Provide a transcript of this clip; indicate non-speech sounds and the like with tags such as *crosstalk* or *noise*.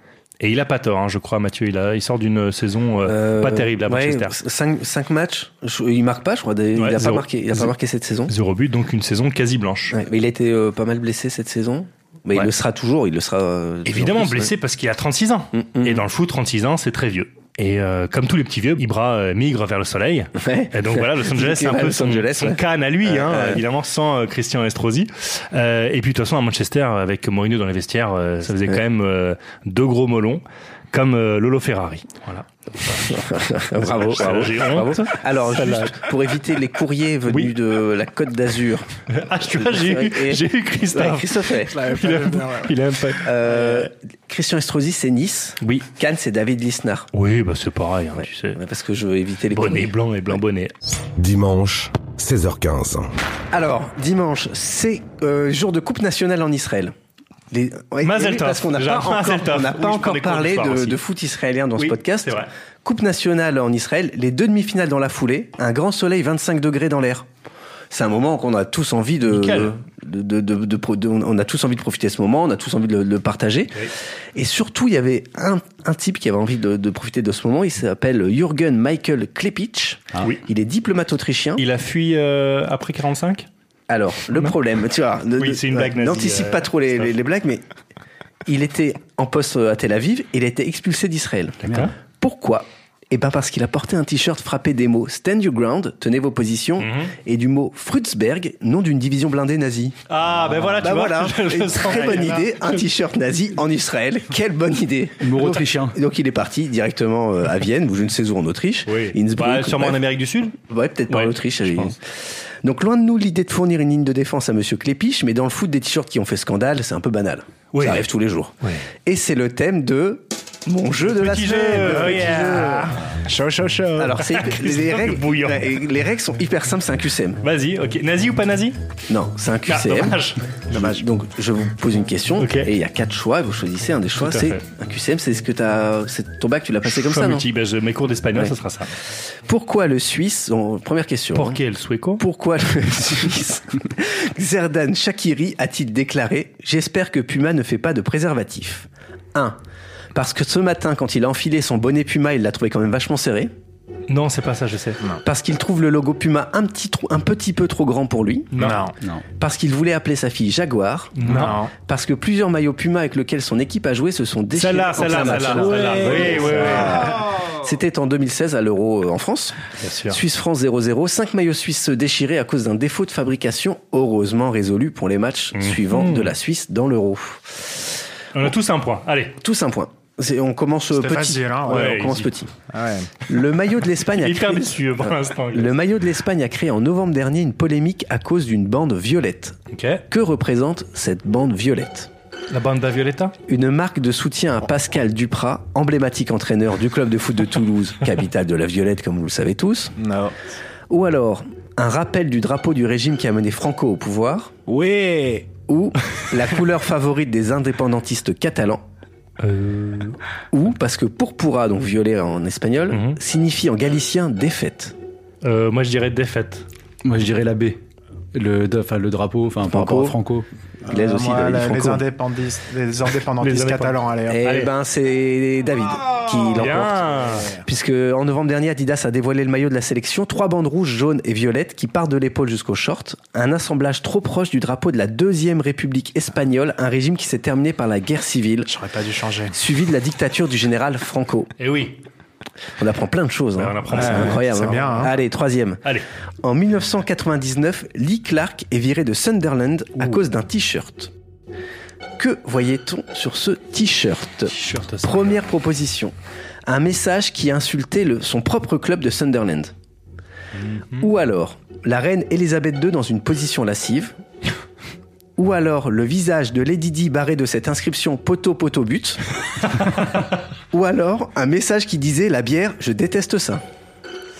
Et il a pas tort, hein, je crois, Mathieu. Il, a- il sort d'une saison euh, Euh, pas terrible à ouais, Manchester. cinq, cinq matchs. Je- il marque pas, je crois. d'ailleurs. Ouais, il a pas zéro. marqué. Il a pas Zéro. marqué cette saison. Zéro but, donc une saison quasi blanche. Ouais, mais il a été euh, pas mal blessé cette saison. Mais Ouais. il le sera toujours. Il le sera. euh, toujours Évidemment, plus, ouais. blessé parce qu'il a 36 ans. Mm, mm. Et dans le foot, 36 ans, c'est très vieux. Et euh, comme tous les petits vieux, Ibra euh, migre vers le soleil. Ouais. Et donc voilà, Los *laughs* Angeles, c'est un Ouais, peu Los son, Angeles, son ouais. canne à lui, Ouais, hein, ouais. évidemment, sans euh, Christian Estrosi. Euh, et puis de toute façon, à Manchester, avec Mourinho dans les vestiaires, euh, ça faisait Ouais. quand même euh, deux gros molons, comme euh, Lolo Ferrari. Voilà. *laughs* *laughs* bravo, Ça, bravo, j'ai honte. bravo. Alors, Ça, là. juste pour éviter les courriers venus Oui. de la Côte d'Azur. Ah, tu vois, j'ai eu, Et- j'ai eu Ouais, *laughs* Christophe. Christophe. je l'avais pas Il aime vu pas. venir, ouais. Il aime pas. Euh, Christian Estrosi, c'est Nice. Oui. Cannes, c'est David Lisnard. Oui, bah, c'est pareil, hein, Ouais. tu sais. Ouais, Parce que je veux éviter les Bonnet courriers. blanc et blanc bonnet. Dimanche, 16h15. Alors, dimanche, c'est euh, jour de Coupe nationale en Israël. Les... ouais, Mazel oui, tov, parce qu'on n'a déjà. pas encore, Mazel tov. on Oui, n'a pas je prends encore des cours parlé d'histoire de, aussi. de foot israélien dans Oui, ce podcast. c'est vrai. Coupe nationale en Israël, les deux demi-finales dans la foulée, un grand soleil, 25 degrés dans l'air. C'est un moment qu'on a tous envie de, Nickel. de, de- de- de pro- de- on a tous envie de profiter de ce moment, on a tous envie de le, de le partager. Et surtout, il y avait un, un type qui avait envie de, de profiter de ce moment. Il s'appelle Jürgen Michael Klepich. Ah. Oui. Il est diplomate autrichien. Il a fui euh, après 45 Alors, le problème, tu vois, ne- Oui, ne- c'est une blague nazie, n'anticipe euh, pas trop les, Christophe. les- les blagues, mais euh, il était en poste à Tel Aviv, il a été expulsé d'Israël. D'accord. Pourquoi Eh ben parce qu'il a porté un t-shirt frappé des mots Stand Your Ground, tenez vos positions, Mhm. et du mot Fruitsberg, nom d'une division blindée nazie. Ah, ben voilà, tu Bah vois. voilà, *laughs* je- je une sens- très bonne idée, un t-shirt nazi en Israël, quelle bonne idée. Humour autrichien. Et Donc il est parti directement euh, à Vienne, ou je ne sais où en Autriche, Oui. Innsbruck, Bah, sûrement en bref. Amérique du Sud. Ouais, peut-être pas Ouais, en Autriche. je oui. pense. Donc loin de nous l'idée de fournir une ligne de défense à Monsieur Clépiche, mais dans le foot, des t-shirts qui ont fait scandale, c'est un peu banal. Oui. Ça arrive tous les jours. Et c'est le thème de mon jeu de la Petit semaine. jeu, le oh petit yeah. Chaud, chaud, chaud. jeu. *laughs* Alors *laughs* c'est les Christophe règles. Bah, Bouillon. ouais, Les règles sont hyper simples, c'est un QCM. Vas-y, ok. Nazi ou pas nazi Non, c'est un Ah, QCM. dommage. Dommage. Donc je vous pose une question Ok. et il y a quatre choix. et Vous choisissez un des choix. Tout à C'est fait. un QCM. C'est ce que t'as. C'est ton bac. Tu l'as passé comme Choix ça, non multiple. Ben, je- Mes cours d'espagnol, Ouais. ça sera ça. Pourquoi le Suisse en- Première question. hein. Por qué el sueco Pourquoi le Suisse Xerdan Shakiri a-t-il déclaré J'espère que Puma ne fait pas de préservatif 1. Parce que ce matin, quand il a enfilé son bonnet Puma, il l'a trouvé quand même vachement serré. Non, c'est pas ça, je sais. Parce qu'il trouve le logo Puma un petit, trou- un petit peu trop grand pour lui. Non. Non. Parce qu'il voulait appeler sa fille Jaguar. Non. Parce que plusieurs maillots Puma avec lesquels son équipe a joué se sont déchirés. Celle-là, en celle-là, plein match. celle-là. celle-là. Oui, oui, oui. C'était en 2016 à l'Euro euh, en France. Bien sûr. Suisse-France 0-0, 5 maillots suisses se déchiraient à cause d'un défaut de fabrication, heureusement résolu pour les matchs Mhm. suivants de la Suisse dans l'Euro. On a tous un point. Allez. Tous un point. C'est- On commence euh, C'était petit. facile, hein, Ouais, ouais, on commence easy. petit. Ah Ouais. Le maillot de *laughs* l'Espagne a Hyper créé- euh, déçu euh, pour l'instant. Le maillot de l'Espagne a créé en novembre dernier une polémique à cause d'une bande violette. Ok. Que représente cette bande violette La banda violeta Une marque de soutien à Pascal Duprat, emblématique entraîneur du club de foot de Toulouse, capitale de la Violette comme vous le savez tous. Non. Ou alors, un rappel du drapeau du régime qui a mené Franco au pouvoir. Oui. *laughs* Ou la couleur favorite des indépendantistes catalans. Euh. Ou parce que pourpura, donc violet en espagnol, Mhm. signifie en galicien défaite. Euh, Moi, je dirais défaite. Moi, je dirais la B. Le, enfin, le drapeau, enfin, par rapport à Franco. Il Euh, est aussi Moi, de- la- de les, Franco. indépendantistes, les indépendantistes Les indépendants. catalans, allez. hop. Eh Allez. Ah, ben, c'est David qui l'emporte. Bien. Puisque en novembre dernier, Adidas a dévoilé le maillot de la sélection. Trois bandes rouges, jaunes et violettes qui partent de l'épaule jusqu'au short. Un assemblage trop proche du drapeau de la Deuxième République espagnole, un régime qui s'est terminé par la guerre civile, J'aurais pas dû changer. suivi de la dictature du général Franco. Et Eh oui. On apprend plein de choses. Ouais, hein. on apprend c'est ça. incroyable. C'est hein. bien, hein. Allez, troisième. Allez. En 1999, Lee Clark est viré de Sunderland à cause d'un t-shirt. Que voyait-on sur ce t-shirt T-shirt. ça. Première proposition. Un message qui insultait le- son propre club de Sunderland. Ou alors, la reine Elisabeth II dans une position lascive. Ou alors, le visage de Lady Di barré de cette inscription poteau poteau but. Ou alors, un message qui disait la bière, je déteste ça.